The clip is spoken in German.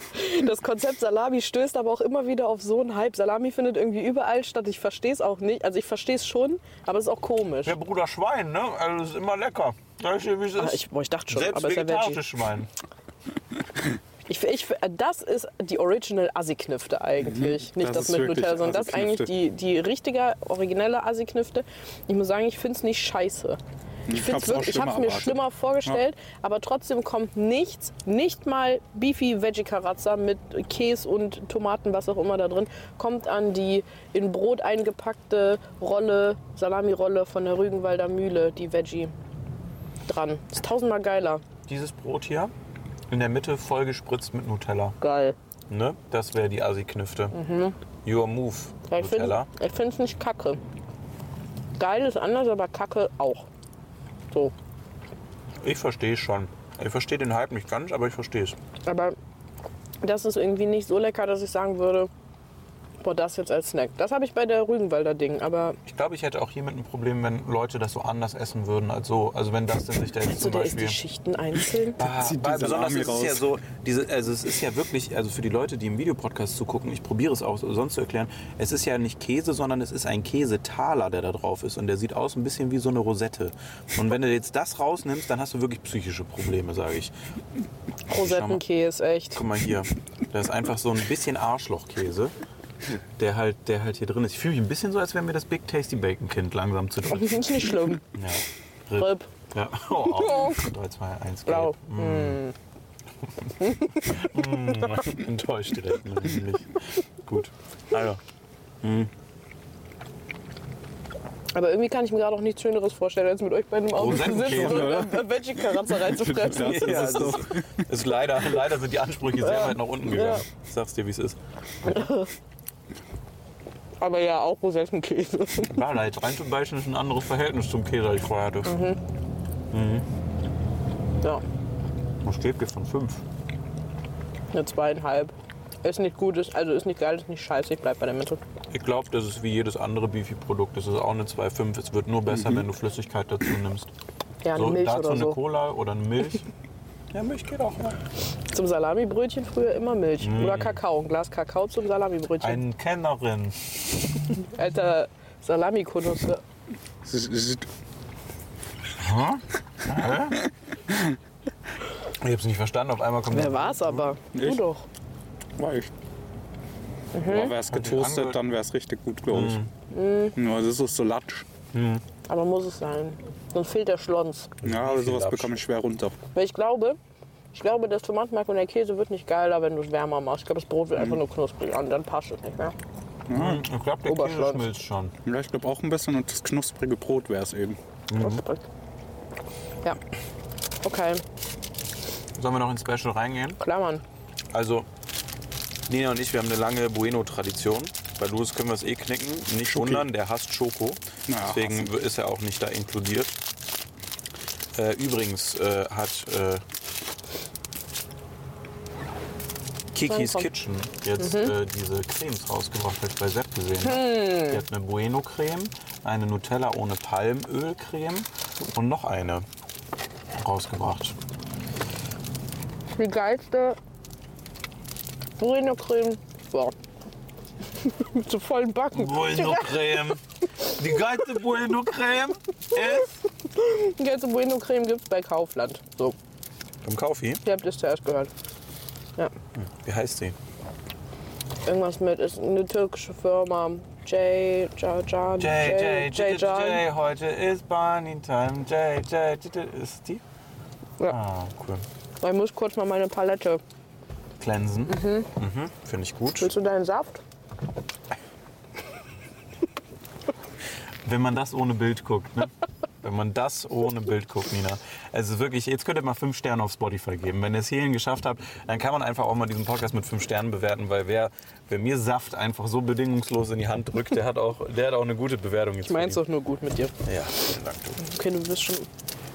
Das Konzept Salami stößt aber auch immer wieder auf so einen Hype. Salami findet irgendwie überall statt. Ich verstehe es auch nicht. Also ich verstehe es schon, aber es ist auch komisch. Der Bruder Schwein, ne? Also das ist immer lecker. Sag ich dir, wie es Ah, ist. Ich, boah, ich dachte schon, selbst aber es ist ja Veggie. vegetarisches Schwein. Ich, ich, das ist die original Assi-Knifte eigentlich. Nicht Mhm. das das, ist mit wirklich Nutella, sondern das ist eigentlich Assi-Knifte. die, die richtige, originelle Assi-Knifte. Ich muss sagen, ich finde es nicht scheiße. Ich, find's hab's auch wirklich- ich habe es schlimmer mir erwartet. schlimmer vorgestellt, aber trotzdem kommt nichts, nicht mal Beefy Veggie Carazza mit Käse und Tomaten, was auch immer da drin, kommt an die in Brot eingepackte Rolle, Salami-Rolle von der Rügenwalder Mühle, die Veggie, dran. Ist tausendmal geiler. Dieses Brot hier in der Mitte voll gespritzt mit Nutella. Geil. Ne? Das wäre die Assi-Knifte. Your move, Ja, Mhm. Ich Nutella. finde es nicht kacke. Geil ist anders, aber kacke auch. So. Ich verstehe schon. Ich verstehe den Hype nicht ganz, aber ich verstehe es. Aber das ist irgendwie nicht so lecker, dass ich sagen würde, boah, das jetzt als Snack. Das habe ich bei der Rügenwalder Ding, aber Ich glaube, ich hätte auch hier mit ein Problem, wenn Leute das so anders essen würden als so. Also wenn das denn sich da jetzt so, zum da ist die Beispiel... Schichten einzeln. Ah, Zieht die weil besonders Salami ist es ja raus. so, diese, also es ist ja wirklich, also für die Leute, die im Videopodcast zugucken, ich probiere es auch sonst zu erklären, es ist ja nicht Käse, sondern es ist ein Käsetaler, der da drauf ist und der sieht aus ein bisschen wie so eine Rosette. Und wenn du jetzt das rausnimmst, dann hast du wirklich psychische Probleme, sage ich. Rosettenkäse, echt. Guck mal hier, da ist einfach so ein bisschen Arschlochkäse, der halt, der halt hier drin ist. Ich fühle mich ein bisschen so, als wäre mir das Big Tasty Bacon Kind langsam zu Ich drin. finde es nicht schlimm. Ja. Rip. Ja. Oh, oh. 3, 2, 1, Blau. Enttäuscht direkt. ne? Nicht. Gut. Mm. Also, Aber irgendwie kann ich mir gerade auch nichts Schöneres vorstellen, als mit euch bei einem Auto zu sitzen Rosettenkäse, und eine Veggie-Karatze reinzufressen. Das ja, das ist doch- ist, ist leider, leider sind die Ansprüche sehr Ja. weit nach unten gegangen. Ja. Ich sag's dir, wie es ist. Aber ja, auch Rosettenkäse. Ja, leicht reinzubeißen ist ein anderes Verhältnis zum Käse, als ich vorher hatte. Ja. Man steht von 5. Eine zweieinhalb. Ist nicht gut, ist, also ist nicht geil, ist nicht scheiße, ich bleib bei der Mitte. Ich glaube, das ist wie jedes andere Beefy-Produkt. Das ist auch eine 2,5. Es wird nur besser, wenn du Flüssigkeit dazu nimmst. Ja, eine so, Milch dazu oder eine so. Cola oder eine Milch. ja, Milch geht auch. Ne? Zum Salamibrötchen früher immer Milch. Mm. Oder Kakao, ein Glas Kakao zum Salamibrötchen. Eine Kennerin. Alter Salami-Konnoisseur. Ich habe es nicht verstanden. Auf einmal kommt Wer war's aber? Du Ich? doch. Weich. Boah, wäre es ange- getoastet, dann wäre es richtig gut, glaube ich. Nur das Mhm. ist so latsch. Aber muss es sein. Sonst fehlt der Schlons. Ja, aber viel sowas Latsch. bekomme ich schwer runter. Weil ich glaube, ich glaube, das Tomatenmark und der Käse wird nicht geiler, wenn du es wärmer machst. Ich glaube, das Brot wird einfach nur knusprig und dann passt es nicht mehr. Hm, Ich glaube, der Käse Oberschlags. schmilzt schon. Ja, ich glaube auch ein bisschen und das knusprige Brot wäre es eben. Mhm. Knusprig. Ja. Okay, Sollen wir noch ins Special reingehen? Klammern. Also, Nina und ich, wir haben eine lange Bueno-Tradition. Bei Louis können wir es eh knicken. Nicht wundern, der hasst Schoko. Na, Deswegen ist er auch nicht da inkludiert. Äh, übrigens äh, hat äh, Kikis Dann kommt- Kitchen jetzt äh, diese Cremes rausgebracht, habe ich bei Sepp gesehen. Die hat eine Bueno-Creme, eine Nutella ohne Palmöl-Creme und noch eine rausgebracht. Die geilste Burrito-Creme. Boah. Mit so vollen Backen. Bueno-Creme. Die geilste Bueno-Creme ist... Die geilste Burrito-Creme gibt es bei Kaufland. So, Im Kaufi? ihr habt es zuerst gehört. Ja. Wie heißt sie? Irgendwas mit, ist eine türkische Firma. J, J, J, J, J, J, J, J. J, heute ist Barney Time. J, J, J, J, ist die? Ja. Ah, cool. Ich muss kurz mal meine Palette. Cleansen. Mhm. Finde ich gut. Willst du deinen Saft? Wenn man das ohne Bild guckt, ne? Wenn man das ohne Bild guckt, Nina. Also wirklich, jetzt könnt ihr mal fünf Sterne auf Spotify geben. Wenn ihr es hierhin geschafft habt, dann kann man einfach auch mal diesen Podcast mit fünf Sternen bewerten, weil wer, wer mir Saft einfach so bedingungslos in die Hand drückt, der hat auch, der hat auch eine gute Bewertung jetzt. Ich mein's doch nur gut mit dir. verdient. Ja, vielen Dank, du. Okay, du bist schon.